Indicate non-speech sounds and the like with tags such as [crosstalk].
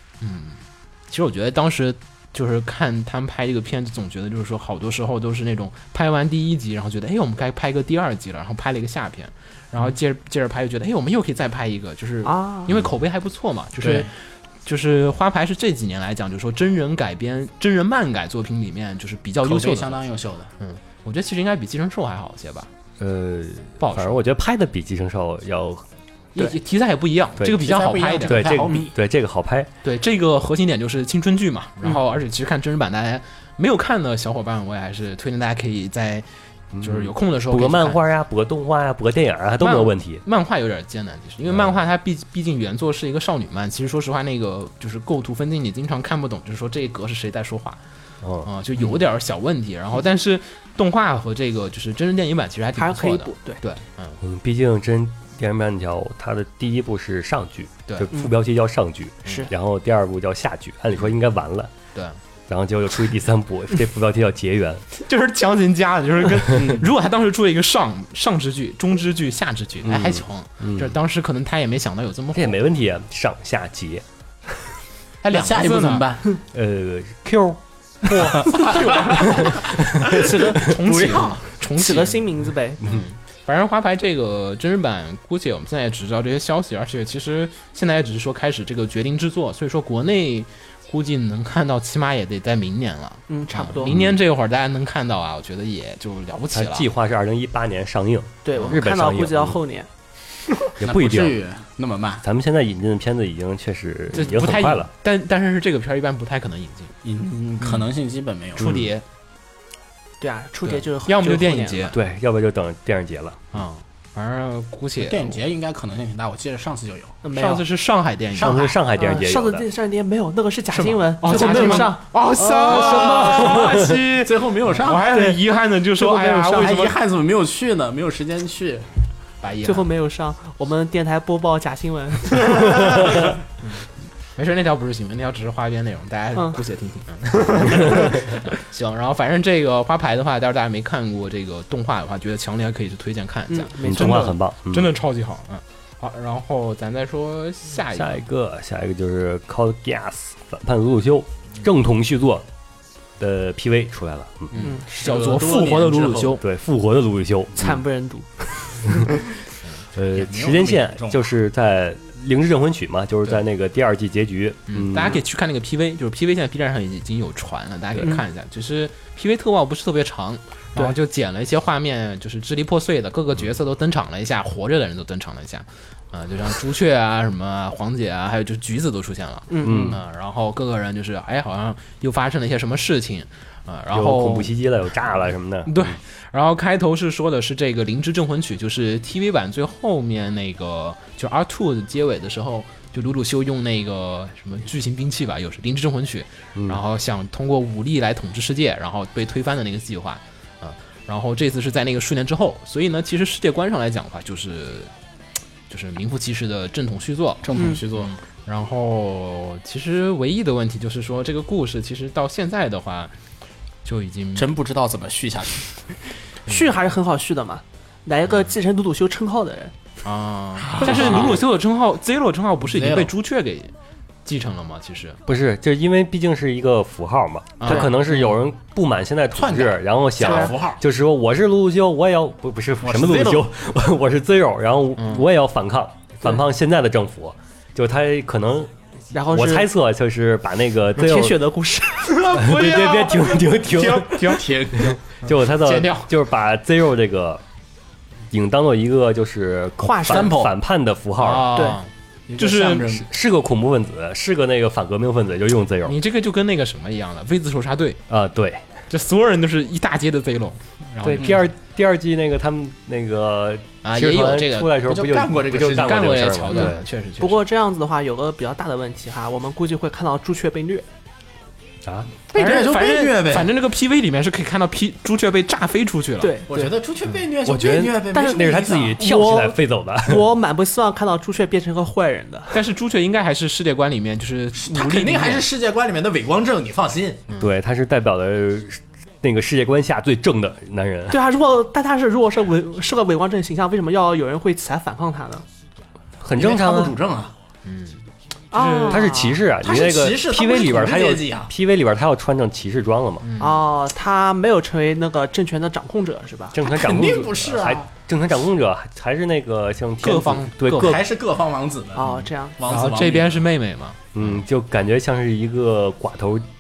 其实我觉得当时就是看他们拍这个片子，总觉得就是说好多时候都是那种拍完第一集，然后觉得哎我们该拍个第二集了，然后拍了一个下篇，然嗯后接着接着拍又觉得哎我们又可以再拍一个，就是啊，因为口碑还不错嘛，就是对。就是花牌是这几年来讲，就是说真人改编、真人漫改作品里面，就是比较优口秀的。碑相当优秀的。我觉得其实应该比《寄生兽》还好一些吧，呃，不嗯好反正说。我觉得拍的比《寄生兽》要也也题材也不一样，对这个比较好拍一题材点对这不。一样太好个比对这个好拍，对，这个核心点就是青春剧嘛。然嗯后，而且其实看真人版，大家没有看的小伙伴，我也还是推荐大家可以在就是有空的时候嗯补可个以去看漫。画呀，补个动画呀，补个电影啊都没有问题。漫画有点艰难，其实因为嗯漫画它毕毕竟原作是一个少女漫，其实说实话，那个就是构图分镜你经常看不懂，就是说这一格是谁在说话嗯，啊、就有点小问题。然后，但是动画和这个就是真人电影版其实还挺还不可错以的补。对，对，嗯，嗯毕竟真电影版条，它的第一部是上剧，对就嗯副标题叫上剧，是然后第二部叫下剧，按理说应该完了， [laughs] 对。然后结果又出一第三部，这副标题叫结缘，就是强行加的，就是嗯跟如果他当时出了一个上上之剧、中之剧、下之剧，哎，嗯还行。嗯就是当时可能他也没想到有这么火这也没问题啊，上下结，哎，两下一步次怎么？办？呃，Q 起了重启，重启起了新。名字呗。反正花牌这个真人版，估计我们现在也只知道这些消息，而且其实现在也只是说开始这个决定制作，所以说国内估计能看到，起码也得在明年了。嗯，差啊不多。明年这会儿大家能看到啊，我觉得也就了不起它了。计划是二零一八年上映，对我日本看到上映估计要后年。也那不一至定。于那么慢，咱们现在引进的片子已经确实这已经不很太快了，，但但是这个片儿一般不太可能引进嗯，可能性基本没有。出碟，对啊，出节就是要么就电影节。节啊、对，要不然就等电影节了。反正估计电影节应该可能性挺大，我记得上次就有。嗯没有上次是上海电影节，上次上海电影节呃有上的，次上一年没有，那个是假是吗新闻，哦，最假后没新有闻上。，哦，什么 [laughs] 可惜，最后没有上我还很遗憾的就说，哎呀，为还什遗么憾怎么没有去呢？没有时间去。白遗最后憾？没有上，我们电台播报假 [laughs] 新闻。没事，那条不是新闻，那条只是花边内容，大家嗯姑且听听。嗯嗯 [laughs] 行，然后反正这个花牌的话，要是大家没看过这个动画的话，觉得强烈可以去推荐看一下嗯，，没嗯，错动，画很棒，嗯真的超级好。嗯，好，然后咱再说下一下一个，个，下一个就是 Code Geass 反叛鲁鲁修正统续作的 PV 出来了，嗯，嗯，叫做《复活的鲁鲁修》。对，复活的鲁鲁修，惨不忍睹。呃也没有，时间那么线严重啊就是在《灵之镇魂曲》嘛，就是在那个第二季结局，嗯，嗯，大家可以去看那个 PV，就是 PV 现在 B 站上已经有传了，大家可以嗯看一下。只是 PV 特报不是特别长，然后就剪了一些画面，就是支离破碎的，各个角色都登场了一下，活着的人都登场了一下，啊、就像朱雀啊、什么啊黄姐啊，还有就是橘子都出现了，嗯嗯、然后各个人就是哎，好像又发生了一些什么事情，啊、然有后恐怖袭击了，有炸了什么的，对，然后开头是说的是这个《灵芝镇魂曲》，就是 TV 版最后面那个，就 R two 结尾的时候，就鲁鲁修用那个什么巨型兵器吧，又是《灵芝镇魂曲》，嗯然后想通过武力来统治世界，然后被推翻的那个计划，啊、然后这次是在那个数年之后，所以呢，其实世界观上来讲的话，就是就是名副其实的正统续作，嗯正统续作，然后其实唯一的问题就是说，这个故事其实到现在的话，就已经真不知道怎么续下去。续还是很好续的嘛，来一个继承鲁鲁修称号的人，啊！但是鲁鲁修的称号 Zero 称号不是已经被朱雀给继承了吗？其实不是，就是因为毕竟是一个符号嘛，啊他可能是有人不满现在统治，篡然后加想符号就是说我是鲁鲁修，我也要不不是我什是么鲁鲁 Zero 修， [laughs] 我我是 Zero，然后嗯我也要反抗，反抗现在的政府，就他可能然后我猜哦是测就是把那个铁 Zero [laughs] 血啊的故事， [laughs] 别别别停停停， [laughs] 停停，就我猜测剪掉就是把 Zero 这个影当做一个就是化反身反叛的符号，啊，对就是一个象征是个恐怖分子，是个那个反革命分子，就用 Zero 你这个就跟那个什么一样的 V 字仇杀队，啊，对。这所有人都是一大街的 Zero，然后哦嗯对，第二第二季那个他们那个啊骑士也有团这出个来的时候不就不就干过这个不就事干情干过过这个个事儿桥吗？段，对，确实确实。不过这样子的话，有个比较大的问题哈，我们估计会看到朱雀被虐，啊，被虐就反被虐正呗。反正这个 PV 里面是可以看到 P 朱雀被炸飞出去了。对，我觉得朱雀被虐就我觉被得虐呗，但没是那是什么啊他影自己响跳起来飞走的。我蛮不希望看到朱雀变成个坏人的。但是朱雀应该还是世界观里面就是他努力肯定里还是面世界观里面的伪光正，你放心。嗯对，他是代表了那个世界观下最正的男人。对啊，如果但他是如果是伪是个伪光正形象，为什么要有人会起来反抗他呢？很正常因为他啊不主。政啊，啊，他是骑士啊，他你是那个骑士他 PV 不是里边统治他有阶级啊 PV 里边他要穿上骑士装了嘛？嗯哦，他没有成为那个政权的掌控者是吧？政权掌控肯定不是啊还政权掌控者啊还是那个像天子各方对各各还是各方王子们，哦，这样子，王然子后王这边女是妹妹嘛？嗯，就感觉像是一个寡头